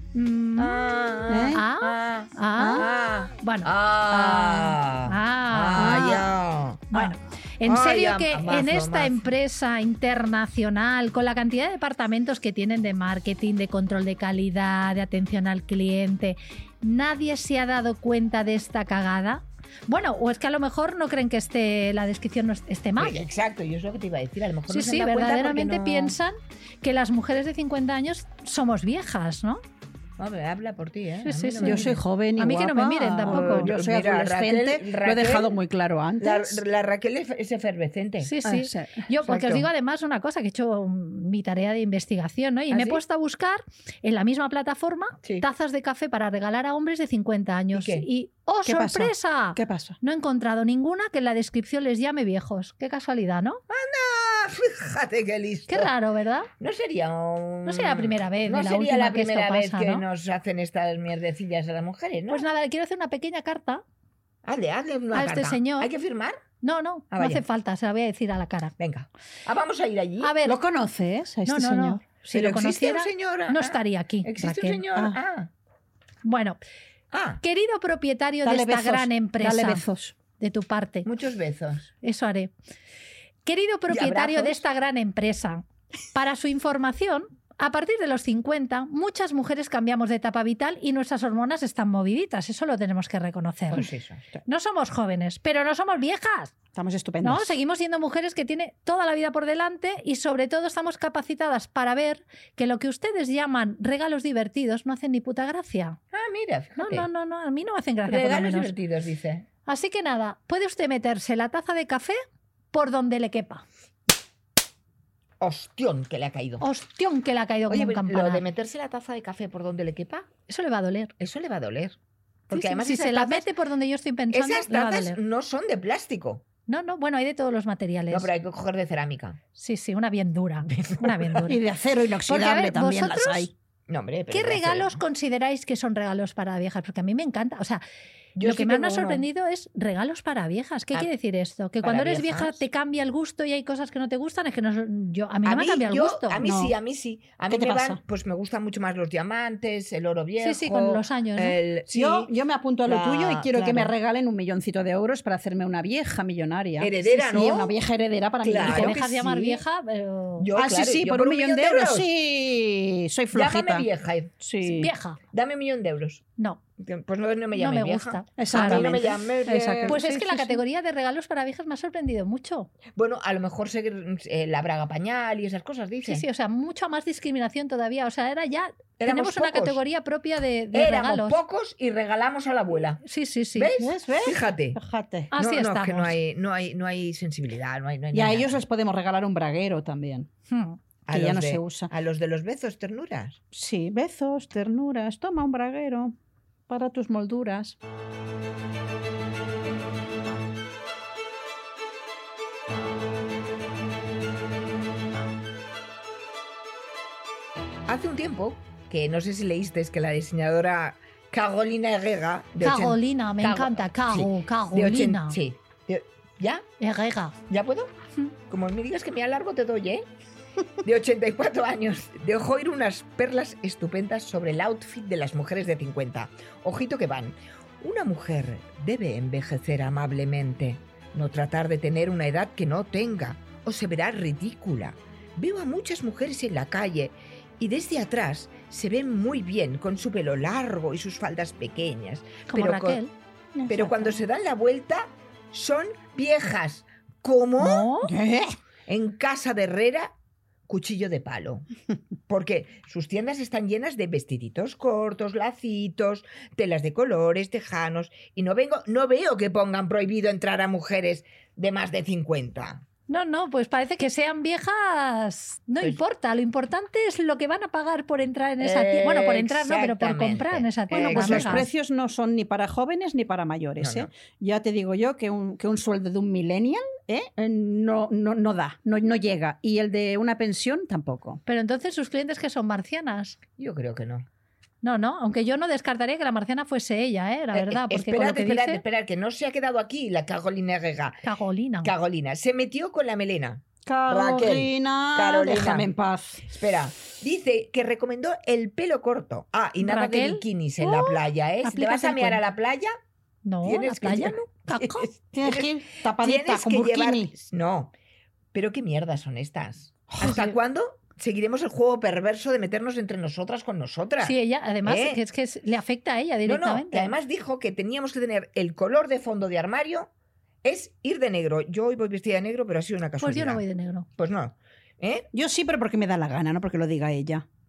Mm, Ah, ah, ah, ah, ah, Bueno. ah, ah, ah, ya. Bueno, en Ah, serio ya, que mazo, en esta mazo. empresa internacional, con la cantidad de departamentos que tienen de marketing, de control de calidad, de atención al cliente, nadie se ha dado cuenta de esta cagada. Bueno, o es que a lo mejor no creen que esté, la descripción no est- esté mal. Oye, exacto, yo es lo que te iba a decir. A lo mejor Sí, no se sí, han dado cuenta verdaderamente porque no- piensan que las mujeres de 50 años somos viejas, ¿no? Hombre, habla por ti, ¿eh? Sí, A sí, mí no me sí. Yo mires. soy joven y A mí que no me guapa, miren tampoco. o Yo soy Mira, adolescente, Raquel- lo he dejado Raquel- muy claro La, antes. la Raquel es- es efervescente. Sí, Ah, sí. Yo, porque os Exacto. digo además una cosa, que he hecho mm, mi tarea de investigación, ¿no? Y ¿Ah, me he sí? puesto a buscar en la misma plataforma Sí. tazas de café para regalar a hombres de 50 años. qué? ¡oh, ¿Qué pasó? sorpresa! ¿Qué pasa? No he encontrado ninguna que en la descripción les llame viejos. Qué casualidad, ¿no? Ah, fíjate qué listo. Qué raro, ¿verdad? No sería un- No sería la primera vez Mm, No ni la sería última la que esto primera vez pasa, que ¿no? nos hacen estas mierdecillas a las mujeres, ¿no? Pues nada, le quiero hacer una pequeña carta. hazle, hazle una a este carta. señor- ¿Hay que firmar? No, no, Ah, no vaya. hace falta, se la voy a decir a la cara. Venga. Ah, vamos a ir allí. A ver, ¿Lo conoces a este no, no, señor? no. Si Pero lo existe un conociera, señor, ah, no estaría aquí. Existe Raquel. un señor. Ah. Bueno, ah, querido propietario Dale de esta besos, gran Dale empresa, besos. de tu parte, muchos besos. Eso haré. Querido propietario abrazos. de esta gran empresa, para su información, A partir de los 50, muchas mujeres cambiamos de etapa vital y nuestras hormonas están moviditas. Eso lo tenemos que reconocer. Pues eso. No somos jóvenes, pero no somos viejas. Estamos estupendos. ¿no? Seguimos siendo mujeres que tienen toda la vida por delante y sobre todo estamos capacitadas para ver que lo que ustedes llaman regalos divertidos no hacen ni puta gracia. Ah, mira, No, fíjate. no, no, no, a mí no me hacen gracia. por lo Regalos menos. divertidos, dice. Así que nada, puede usted meterse la taza de café por donde le quepa. Ostión que le ha caído. Hostión que le ha caído como Oye, un pero campana. lo de meterse la taza de café por donde le quepa, Eso le va a doler. eso le va a doler. Sí, Porque sí, además si esas se la tazas- mete por donde yo estoy pensando, esas le va a tazas doler. no son de plástico. No, no, bueno, hay de todos los materiales. No, pero hay que coger de cerámica. Sí, sí, una bien dura. Una bien dura. Y de acero inoxidable Porque, a ver, también vosotros- las hay. No, hombre, pero ¿Qué de acero, regalos ¿no? consideráis que son regalos para viejas? Porque a mí me encanta. O sea, Yo lo sí que más me ha tengo uno. sorprendido es regalos para viejas. ¿Qué Ah, quiere decir esto? Que para cuando eres vieja viejas. te cambia el gusto y hay cosas que no te gustan. Es que no, yo, a mí A no me mí, cambia el yo- gusto. a mí No. sí, a mí sí. A ¿Qué mí te me pasa? van, pues me gustan mucho más los diamantes, el oro viejo. eh, sí, sí, con los años. ¿no? el- sí, Yo, yo me apunto a lo la- tuyo y quiero que me claro. regalen un milloncito de euros para hacerme una vieja millonaria. Heredera, Sí, sí, ¿no? una vieja heredera para Claro y te mi hijo. dejas que llamar sí. vieja, pero. Yo, ah, claro, sí, sí, yo por, un millón, de euros. Sí, soy flojita. Llámame vieja. eh, Sí. Vieja. Dame un millón de euros. No, Pues no, no me no llame me vieja. gusta. A mí Exactamente. no me llame vieja. Exacto. Pues es Sí, que sí, la sí. categoría de regalos para viejas me ha sorprendido mucho. Bueno, a lo mejor se, eh, la braga pañal y esas cosas, Sí, dice. sí, o sea, mucha más discriminación todavía. O sea, era ya. Éramos tenemos una pocos. categoría propia de, de Éramos regalos. pocos y regalamos a la abuela. Sí, sí, sí. ¿Ves? ¿Ves? ¿Ves? Fíjate. Fíjate. Así no, no, es estamos. que no hay, no hay, no hay sensibilidad, no hay, no hay Y a nada. ellos les podemos regalar un braguero también, Hmm. A que ya los no de- se usa. A los de los bezos, ternuras. Sí, besos, ternuras. Toma un braguero para tus molduras. Hace un tiempo, que no sé si leíste, es que la diseñadora Carolina Herrera... De ochen- Carolina, me Cago- encanta. Cago, de ochen- Carolina. Sí. De- ¿Ya? Herrera. ¿Ya puedo? Mm. Como me digas que me alargo, te doy, ¿eh? De 84 años, dejó ir unas perlas estupendas sobre el outfit de las mujeres de 50. Ojito que van. Una mujer debe envejecer amablemente, no tratar de tener una edad que no tenga, o se verá ridícula. Veo a muchas mujeres en la calle y desde atrás se ven muy bien con su pelo largo y sus faldas pequeñas, Como Pero con- Raquel. pero cuando se dan la vuelta son viejas. ¿Cómo? ¿No? ¿Eh? En casa de Herrera, cuchillo de palo. Porque sus tiendas están llenas de vestiditos cortos, lacitos, telas de colores, tejanos. Y no, vengo, no veo que pongan prohibido entrar a mujeres de más de 50. No, no, pues parece que sean viejas. No Pues- importa, lo importante es lo que van a pagar por entrar en esa tienda. Bueno, por entrar no, pero por comprar en esa tienda. Exactamente. Bueno, pues los Venga. precios no son ni para jóvenes ni para mayores. No, ¿eh? Ya te digo yo que un, que un sueldo de un millennial ¿eh? Eh, no, no, no da, no, no llega. Y el de una pensión tampoco. Pero entonces sus clientes que son marcianas. Yo creo que no. No, no, aunque yo no descartaría que la marciana fuese ella, ¿eh? la verdad, Eh, eh, porque esperad, con lo que esperad, dice, esperad, que no se ha quedado aquí la Carolina Herrera. Cagolina. Carolina, se metió con la melena. Carolina, Carolina. déjame en paz. Espera, dice que recomendó el pelo corto. Ah, y nada Raquel. ¡oh! de bikinis en la playa, ¿eh? Si te aplícate vas a el mear a cuento. la playa, no, la tienes que playa llevar- no. Caca. Tienes que ir tapadita Tienes con que llevar... burkini. No, pero qué mierdas son estas. ¿Hasta cuándo seguiremos el juego perverso de meternos entre nosotras con nosotras? Sí, ella, además, Eh. que es que es- le afecta a ella no, no, directamente. que además dijo que teníamos que tener el color de fondo de armario es ir de negro. Yo hoy voy vestida de negro, pero ha sido una pues yo casualidad. no voy de negro. Pues no. ¿Eh? Yo sí, pero porque me da la gana, no porque lo diga ella.